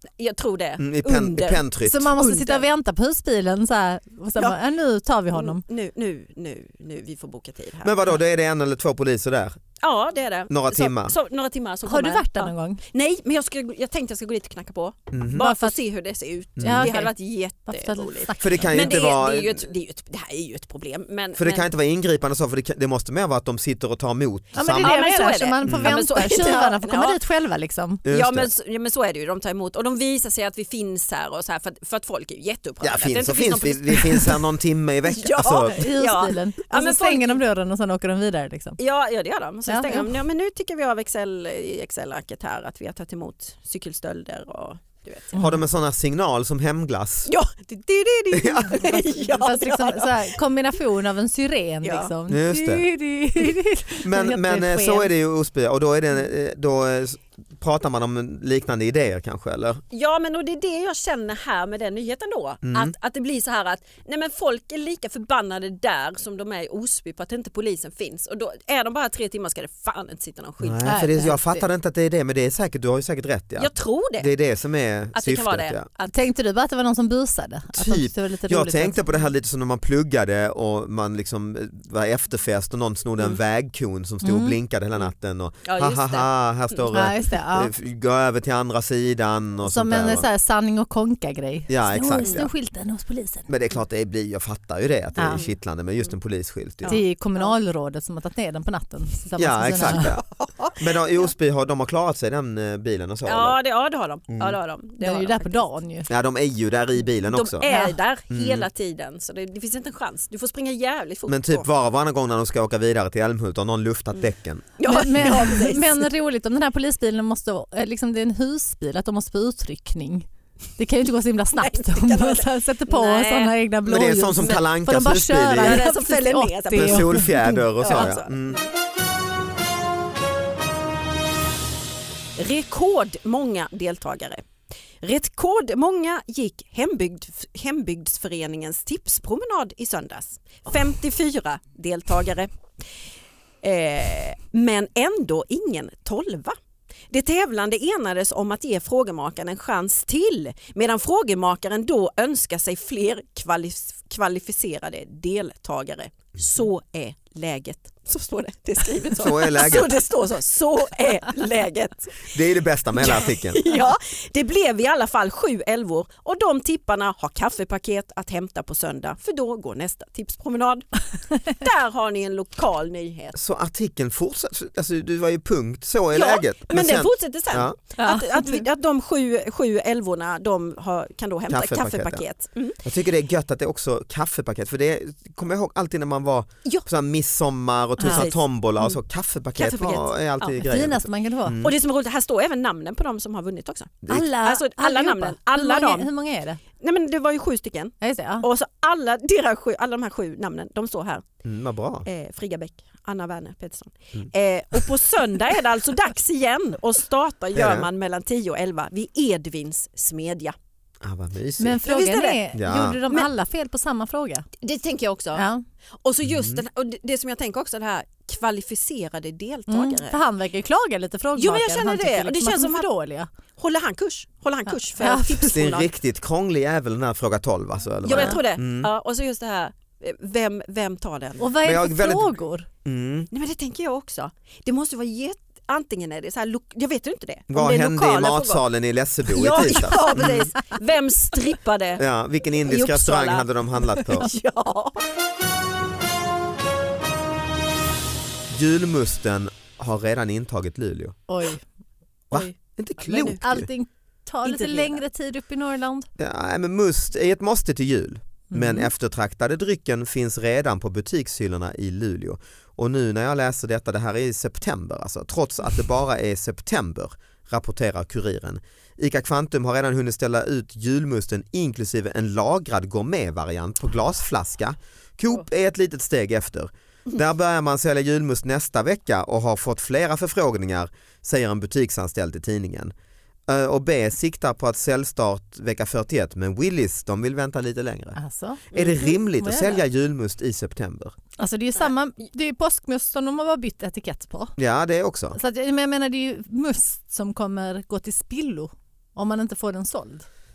Jag tror det. Mm, I, pen, i Under. pentryck? Så man måste Under. sitta och vänta på husbilen så här, och sen Ja. bara, ja. nu tar vi honom. Mm, Nu, nu, nu, nu, vi får boka tid här. Men vadå, då är det en eller två poliser där? Ja det är det. Några så, timmar. Så, några timmar som Har du kommer. varit där ja. någon gång? Nej, men jag, ska, jag tänkte jag ska gå dit och knacka på. Mhm. Bara Bara för för att se hur det ser ut. Mm. Det Ja, okej. hade varit Bara för att jätteroligt. snacka. För det kan ju Men det, inte är- vara... det, är ju ett, det, är ju ett, det här är ju ett problem. Men, För det men, kan inte vara ingripande så, för det, kan, det måste mer vara att de sitter och tar emot Ja men det samma... är det Ja, men jag så menar, är så det. man får Mm. Ja, men vänta. så är det. Tjuvarna får komma Ja. dit själva liksom. Just Ja det. men, så- ja men så är det ju, de tar emot och de visar sig att vi finns här och så här för att, för att folk är ju jätteupprörda. ja, Att det finns inte och finns, någon vi, vi finns här någon timme i veckan. Ja. Alltså, I husbilen. Ja, Och men så folk- stänger de dörren och sen åker de vidare liksom. Ja, ja det gör de. Och Sen Ja, stänger ja. de. Ja, men nu tycker vi av Excel, i Excel-arket här att vi har tagit emot cykelstölder och du vet. har de en sån här signal som hemglass? Ja, det det det det. Ja, Fast det liksom, har de. så här, kombination av en syren Ja. liksom. Just det. Men, heter men eh, så sken. är det ju i Osby och då, är det, eh, då eh, s- pratar man om liknande idéer kanske eller? ja, men och det är det jag känner här med den nyheten då. Mm. Att, att det blir så här att nej, men folk är lika förbannade där som de är i Osby på att inte polisen finns. Och då är de bara tre timmar ska det fan inte sitta någon skylt. Nej, Nej, för det, det- jag fattade inte att det är det men det är säkert, du har ju säkert rätt ja. Jag tror det. Det är det som är att det kan syftet. vara det. Ja. Att, Tänkte du bara att det var någon som busade? Att de Typ. tyckte det var lite Jag roligt alltså. tänkte på det här lite som när man pluggade och man liksom eh, var efterfest och någon snodde en vägkon som stod och Mm. blinkade hela natten och ja, ha just ha det. ha här står det. Ja, just det, Mm. ja. Eh, f- Gå över till andra sidan och Som sånt där. en va? så här, sanning och konka grej. Ja, exakt, Snor ja. skylten hos polisen. Men det är klart, det blir, jag fattar ju det att det är Ja. kittlande men just en polisskylt. Ja, Det är kommunalrådet som har tagit ner den på natten. tillsammans ja med sina- exakt. Ja. Men då, i Osby har de har klarat sig den eh, bilen och så? Mm. Ja eller? det, ja, det har de. Ja, det har de. Den är har ju de där på faktiskt. dagen ju. ja de är ju där i bilen De också. Mm. är Ja. där hela tiden så det, det finns inte en chans. Du får springa jävligt fort. Men på. typ var och varannan gång när de ska åka vidare till Älmhult har någon Mm. luftat däcken. ja, men, men, ja, precis. men roligt om den här polisbilen måste, eh, liksom det är en husbil, att de måste få utryckning. Det kan ju inte gå så himla snabbt om kan man det. så här sätter på Nej. sådana egna Men blåljus. det är en sån som Får Kalle de Ankas bara husbil köra i, Ja, den som fäller ner sig. precis med 80. solfjäder och så. Ja, alltså. Ja, så. Mm. Rekordmånga deltagare. Rekordmånga gick hembygd, Hembygdsföreningens tipspromenad i söndags. Oh. 54 deltagare. Eh, men ändå ingen tolva. Det tävlande enades om att ge frågemakaren en chans till medan frågemakaren då önskar sig fler kvalif- kvalificerade deltagare. Så är läget. Så står det. Det är skrivet så. Så är läget. Så det står så. Så är läget. Det är det bästa med hela artikeln. Ja, det blev i alla fall sju älvor och de tipparna har kaffepaket att hämta på söndag för då går nästa tipspromenad. Där har ni en lokal nyhet. Så artikeln fortsätter, alltså, du var ju punkt, så är Ja, läget. Men, den fortsätter sen. Ja. Att, att, vi, att de sju, sju älvorna de har, kan då hämta Kaffepaket, kaffepaket. ja. Mm. Jag tycker det är gött att det är också kaffepaket, för det kommer jag ihåg alltid när man var Ja. på så här midsommar och tusan Precis. Mm. tombola och så, kaffepaket, Kaffepaket. Var, är alltid Det grejen. finaste man kan få. Mm. Och det som är roligt, här står även namnen på de som har vunnit också. Alla, Alltså, alla allihopa. namnen, alla hur, många, dem. hur många är det? Nej men det var ju sju stycken. Ja, just det, ja. Och så alla, deras sju, alla de här sju namnen, de står här. Mm, vad bra. eh, Friggabäck, Anna Werner Pettersson. Mm. Eh, och på söndag är det alltså dags igen och starta är gör det. man mellan 10 och 11 vid Edvins smedja. Ah, vad mysigt. Men visst är frågan det. är, Ja. gjorde de Men- alla fel på samma fråga? Det tänker jag också. Ja. Mm. Och så just Mm. den, och det- det som jag tänker också, det här kvalificerade deltagare. Mm. För han verkar ju klaga lite frågemakaren. Jo, men jag känner han det. tycker Och det liksom känns att de är som för dåliga. Håller han kurs? Håller han kurs för Ja, ja, det är en riktigt krånglig jävel den här fråga 12 alltså, eller vad Ja, men det jag är. tror det. Mm. Ja, och så just det här, eh, vem, vem tar den? Och vad Men är jag det är för väldigt- frågor? Mm. Nej men det tänker jag också. Det måste vara jätte... Antingen är det så här, lo- jag vet ju inte det. Om Vad det är hände i lokala frågor. matsalen i Lessebo Ja, i tisdags? Mm. ja precis. Vem strippade? Ja, vilken I indisk Uppsala. restaurang hade de handlat på? Ja. Julmusten har redan intagit Luleå. Oj. Va? Oj. Inte nu- klokt ju. Allting tar Inte lite redan. längre tid upp i Norrland. Ja, nej, men must är ett måste till jul. Men eftertraktade drycken finns redan på butikshyllorna i Luleå. Och nu när jag läser detta, det här är i september alltså, trots att det bara är september, rapporterar Kuriren. ICA Kvantum har redan hunnit ställa ut julmusten inklusive en lagrad gourmetvariant på glasflaska, Coop är ett litet steg efter. Där börjar man sälja julmust nästa vecka och har fått flera förfrågningar, säger en butiksanställd till tidningen. Ö och B siktar på att säljstart vecka 41 men Willys de vill vänta lite längre. Alltså, Är Mm, det rimligt Vad att är sälja julmust i september? alltså det är ju samma, det är ju påskmust som de har bara bytt etikett på. Ja det är också. Så att, men jag menar det är ju must som kommer gå till spillo om man inte får den såld.